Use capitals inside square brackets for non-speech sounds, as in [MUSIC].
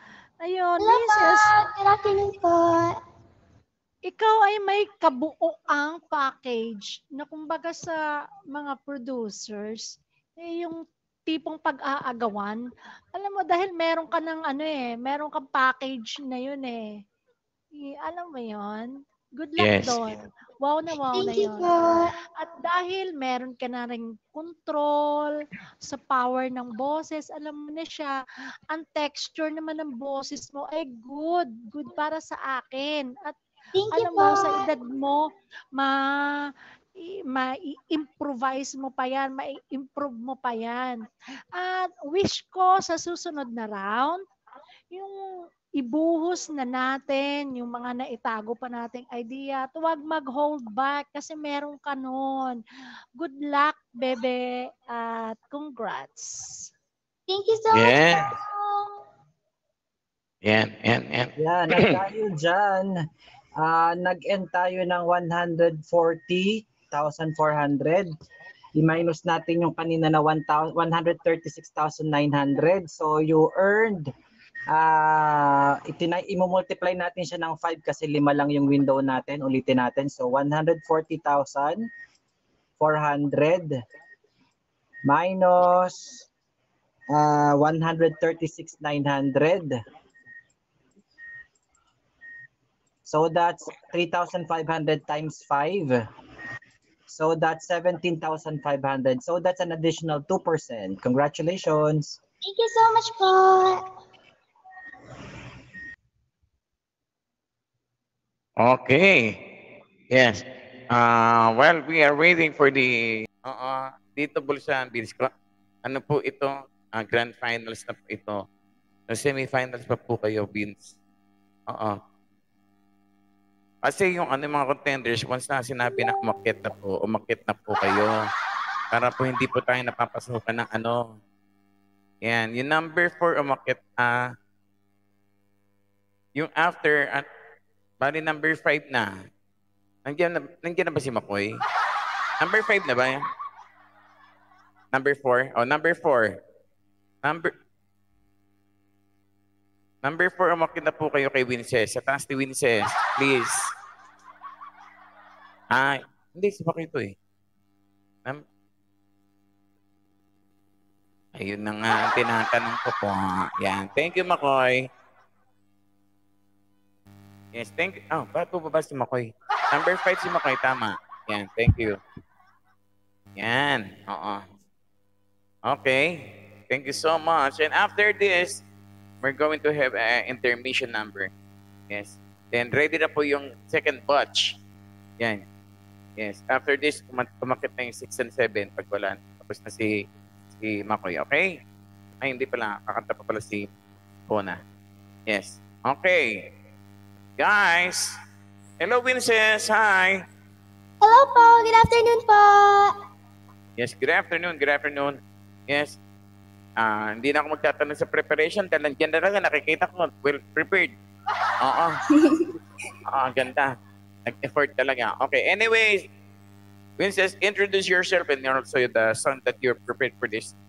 Ayun, Hello po. Winces, Good afternoon po. ikaw ay may kabuoang package na kumbaga sa mga producers, eh, yung tipong pag-aagawan. Alam mo, dahil meron ka ng ano eh, meron kang package na yun eh. Eh, alam mo yon Good luck Yes. doon. Wow na wow na Thank you yun. po. At dahil meron ka na rin control sa power ng boses, alam mo na siya, ang texture naman ng boses mo ay good. Good para sa akin. At Thank you alam po. mo, sa edad mo, ma i- ma-improvise mo pa yan, ma-improve mo pa yan. At wish ko sa susunod na round, yung ibuhos na natin, yung mga naitago pa nating idea, at huwag mag-hold back kasi meron ka nun. Good luck, bebe, at congrats. Thank you so Yeah. much. Yan, yan, yan. Yan, at dahil dyan, ah, nag-end tayo ng 140,400. I-minus natin yung kanina na 1,000 136,900. So you earned, ah itina i-multiply natin siya ng 5 kasi lima lang yung window natin. Ulitin natin. So 140,400 minus ah 136,900. So that's 3,500 times 5. So that's 17,500. So that's an additional 2%. Congratulations. Thank you so much po. Okay. Yes. Uh, well, we are waiting for the uh, dito Bulsan Bills ko. Ano po ito? Ah, grand finals na po ito. Sa semifinals pa po kayo, Vince. Oo. Kasi yung ano yung mga contenders, once na sinabi na umakit na po, umakit na po kayo. Para po hindi po tayo napapasukan ng ano. Yan. Yung number 4 umakit na. yung after, uh, bali number 5 na. Nandiyan na, nandiyan na ba si Makoy? Number 5 na ba yan? Number 4? Oh, number 4. Number Number 4, umakit na po kayo kay Winces. Sa taas ni Winces, please. Ah, hindi, si Makoy ito eh. Num- Ayun na nga ang tinatanong ko po. Yan. Thank you, Makoy. Yes, thank you. Oh, bakit po ba si Makoy? Number 5 si Makoy, tama. Yan, thank you. Yan, oo. Okay, thank you so much. And after this, we're going to have an intermission number. Yes. Then ready na po yung second batch. Yan. Yes. After this, kumak- kumakit na yung 6 and 7 pag wala. Tapos na si, si Makoy. Okay? Ay, hindi pala. Kakanta pa pala si Bona. Yes. Okay. Guys. Hello, Princess. Hi. Hello po, good afternoon po. Yes, good afternoon. Good afternoon. Yes. Ah, hindi na ako magtatanong sa preparation dahil nandiyan na lang nakikita ko well prepared. Oo. [LAUGHS] Ah, ganda. Nag-effort talaga. Okay, anyways, Princess, introduce yourself and also the song that you're prepared for this